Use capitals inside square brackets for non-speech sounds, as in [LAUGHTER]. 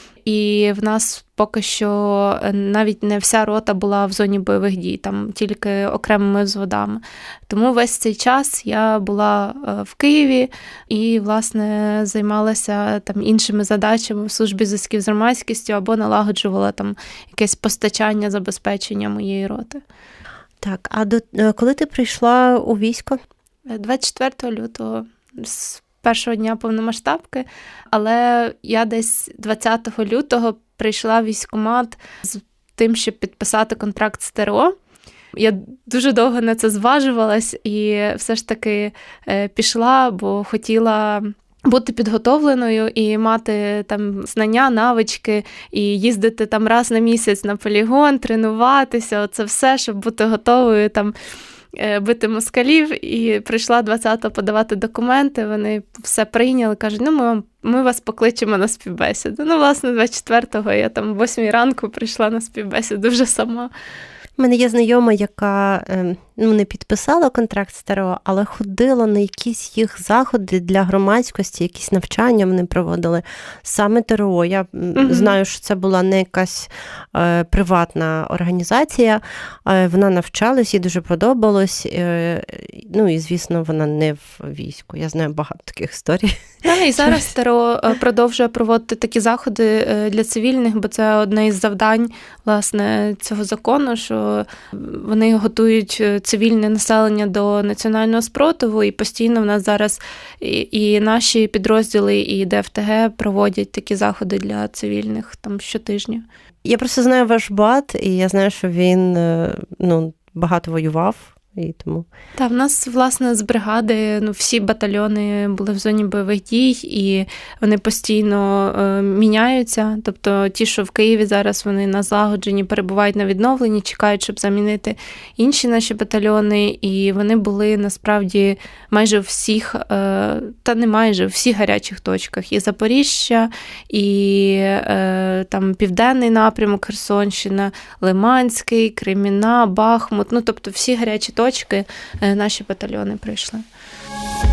і в нас поки що е, навіть не вся рота була в зоні бойових дій, там тільки окремими взводами. Тому весь цей час я була е, в Києві і, власне, займалася там іншими задачами в службі зв'язків з громадськістю або налагоджувала там якесь постачання забезпечення моєї роти. Так, а до е, коли ти прийшла у військо? 24 лютого першого дня повномасштабки, але я десь 20 лютого прийшла військкомат з тим, щоб підписати контракт з ТРО. Я дуже довго на це зважувалась і все ж таки е, пішла, бо хотіла. Бути підготовленою і мати там знання, навички, і їздити там раз на місяць на полігон, тренуватися, оце все, щоб бути готовою там бити москалів, і прийшла 20-го подавати документи. Вони все прийняли, кажуть, ну ми вам. Ми вас покличемо на співбесіду. Ну, власне, 24-го я там о 8 ранку прийшла на співбесіду вже сама. У мене є знайома, яка ем, ну, не підписала контракт ТРО, але ходила на якісь їх заходи для громадськості, якісь навчання вони проводили. Саме ТРО. Я угу. знаю, що це була не якась е, приватна організація. Е, вона навчалась, їй дуже подобалось. Е, ну і звісно, вона не в війську. Я знаю багато таких історій. Да, і [LAUGHS] зараз ТРО е, продовжує проводити такі заходи е, для цивільних, бо це одне із завдань власне цього закону, що вони готують е, цивільне населення до національного спротиву, і постійно в нас зараз і, і наші підрозділи, і ДФТГ проводять такі заходи для цивільних там щотижня. Я просто знаю ваш бат, і я знаю, що він ну багато воював. І тому та в нас власне з бригади ну всі батальйони були в зоні бойових дій, і вони постійно е, міняються. Тобто, ті, що в Києві зараз вони на злагодженні перебувають на відновленні, чекають, щоб замінити інші наші батальйони. І вони були насправді майже у всіх, е, та не майже у всіх гарячих точках: і Запоріжжя, і е, там Південний напрямок, Херсонщина, Лиманський, Креміна, Бахмут. Ну тобто всі гарячі точки точки е, наші батальйони прийшли.